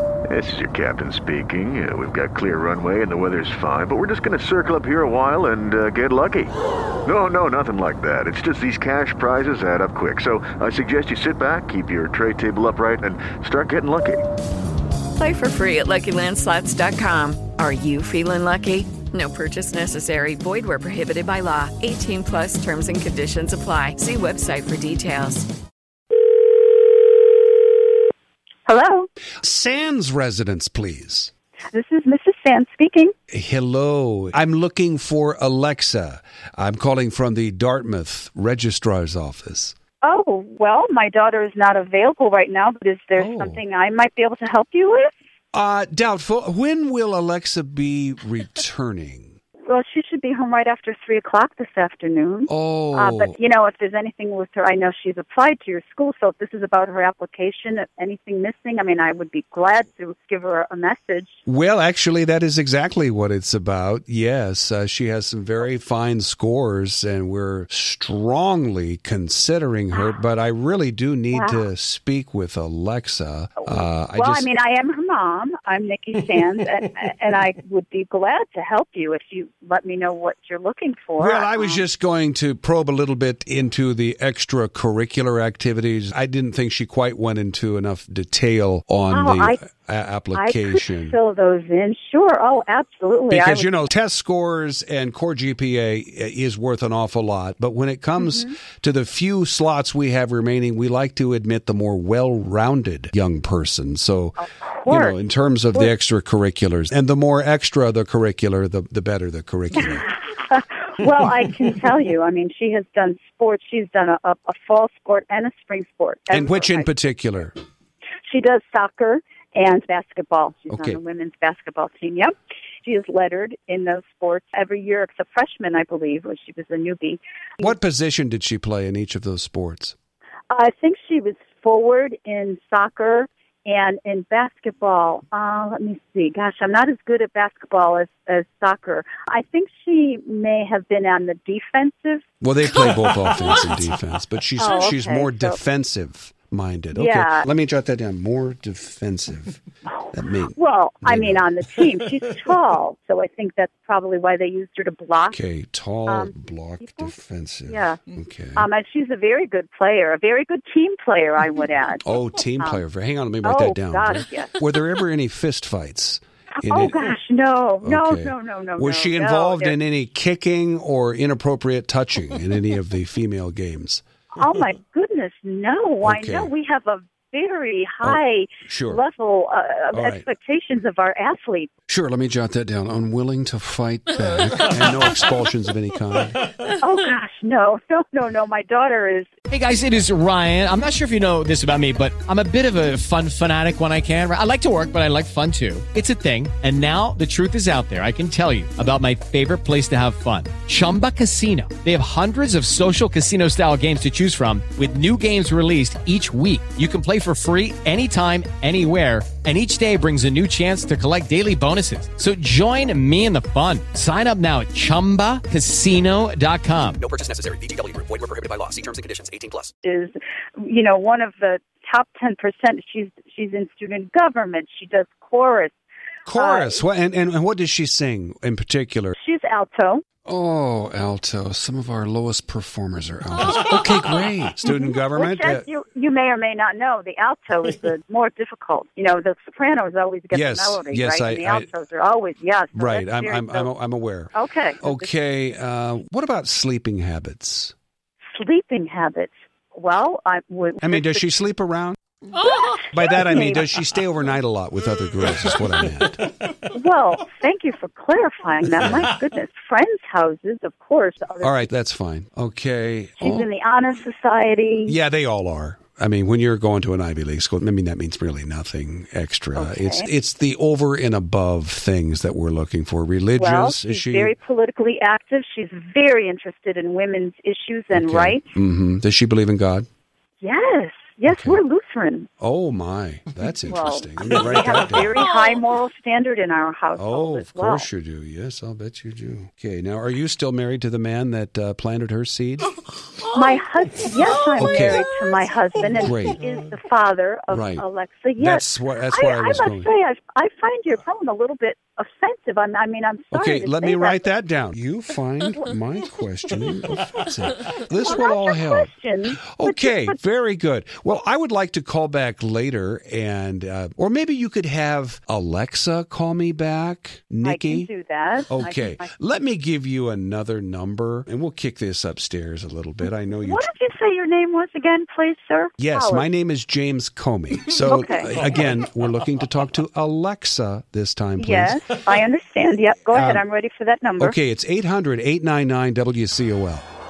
This is your captain speaking. Uh, we've got clear runway and the weather's fine, but we're just going to circle up here a while and uh, get lucky. No, no, nothing like that. It's just these cash prizes add up quick. So I suggest you sit back, keep your tray table upright, and start getting lucky. Play for free at LuckyLandSlots.com. Are you feeling lucky? No purchase necessary. Void where prohibited by law. 18 plus terms and conditions apply. See website for details. Hello, Sands residence, please. this is Mrs. Sand speaking. Hello. I'm looking for Alexa. I'm calling from the Dartmouth Registrar's Office. Oh, well, my daughter is not available right now, but is there Oh. something I might be able to help you with? Uh, doubtful. When will Alexa be returning? Well, she should be home right after 3 o'clock this afternoon. Oh, Uh, but, you know, if there's anything with her, I know she's applied to your school, so if this is about her application, if anything missing, I mean, I would be glad to give her a message. well, actually, that is exactly what it's about. Yes, uh, she has some very fine scores, and we're strongly considering her. But I really do need to speak with Alexa. Uh, I Oh, well, just, I mean, I am her mom. I'm Nikki Sands, and, and I would be glad to help you if you let me know what you're looking for. Well, I was Um, just going to probe a little bit into the extracurricular activities. I didn't think she quite went into enough detail on Oh, the I- a- I could application. fill those in. Sure. Oh, absolutely. I Because, would- you know, test scores and core GPA uh, is worth an awful lot. But when it comes Mm-hmm. to the few slots we have remaining, we like to admit the more well rounded young person. So, you know, course. in terms of the extracurriculars, and the more extra the curricular, the, the better the curriculum. well, I can tell you. I mean, she has done sports. She's done a, a, a fall sport and a spring sport. and which in Like, particular? She does soccer and basketball. She's Okay. on the women's basketball team. Yep. She is lettered in those sports every year except freshman, I believe, when she was a newbie. What position did she play in each of those sports? I think she was forward in soccer and in basketball. Uh, let me see. Gosh, I'm not as good at basketball as, as soccer. I think she may have been on the defensive. Well, they play both offense and defense, but she's Oh, she's okay, more so- defensive minded. Okay, Yeah. let me jot that down. More defensive. That means Well, um, I mean, on the team. She's tall, so I think that's probably why they used her to block. okay. Tall Um, block people? defensive. Yeah. Okay. Um, and she's a very good player, a very good team player, I would add. oh, team player. Hang on, let me write oh, that down. God, yes. Were there ever any fist fights? in Oh, it? gosh, no, no, Okay. no, no, no. Was no, she no. involved There- in any kicking or inappropriate touching in any of the female games? Oh my goodness, no! Okay. Oh, I know we have a very high Sure. level uh, of All right. expectations of our athletes. Sure, let me jot that down. Unwilling to fight back and no expulsions of any kind. oh gosh, no, no, no, no! My daughter is Hey guys, it is Ryan. I'm not sure if you know this about me, but I'm a bit of a fun fanatic when I can. I like to work, but I like fun too. It's a thing. And now the truth is out there. I can tell you about my favorite place to have fun Chumba Casino. They have hundreds of social casino style games to choose from, with new games released each week. You can play for free anytime, anywhere. And each day brings a new chance to collect daily bonuses. So join me in the fun. Sign up now at chumbacasino.com. No purchase necessary. VGW Group. Void were prohibited by law. See terms and conditions. 18 plus. is you know one of the top ten percent. She's she's in student government. She does chorus. Chorus. what, and, and, and what does she sing in particular? She's alto. Oh, alto. Some of our lowest performers are altos. okay, great. Student government. Which, as uh, you, you may or may not know, the alto is the more difficult. You know, the sopranos always get Yes, the melody, yes, right? I- and the I- altos are always yes. so right. that's I'm, very- I'm, so- I'm, I'm aware. okay. so this Okay. Uh, what about sleeping habits? sleeping habits. Well, I would. I mean, does she sleep around? By that, I mean, does she stay overnight a lot with other girls, is what I meant. Well, thank you for clarifying that. My goodness, friends' houses, of course. Other, All right, that's fine. Okay. She's Oh. in the honor society. Yeah, they all are. I mean, when you're going to an Ivy League school, I mean that means really nothing extra. It's it's the over and above things that we're looking for. Religious Well, is she's she? very politically active. She's very interested in women's issues and rights. Mm-hmm. hmm Does she believe in God? Yes, Yes, we're Lutheran. Oh my, that's Well, interesting. Let me write We have a that down. very high moral standard in our household Oh, as of well. course you do. Yes, I'll bet you do. Okay, now are you still married to the man that uh, planted her seed? Oh, My husband, yes, I'm Okay. married to my husband, and Great. he is the father of Right. Alexa. Yes, That's what- that's where I was must going. say, I, I find your phone a little bit offensive. I'm, I mean, I'm sorry. Okay, to let say me that, write that down. You find my questioning offensive. This but will not all your help. Question, but just- Okay, very good. Well, I would like to call back later, and uh, or maybe you could have Alexa call me back, Nikki. I can do that. I Okay, can- I- let me give you another number, and we'll kick this upstairs a little bit. I know you. what did you say your name was again, please, sir? Yes, Howard. my name is James Comey. So Okay. uh, again, we're looking to talk to Alexa this time, please. Yes, I understand. Yep, go ahead. Um, I'm ready for that number. Okay, it's 800-899-WCOL.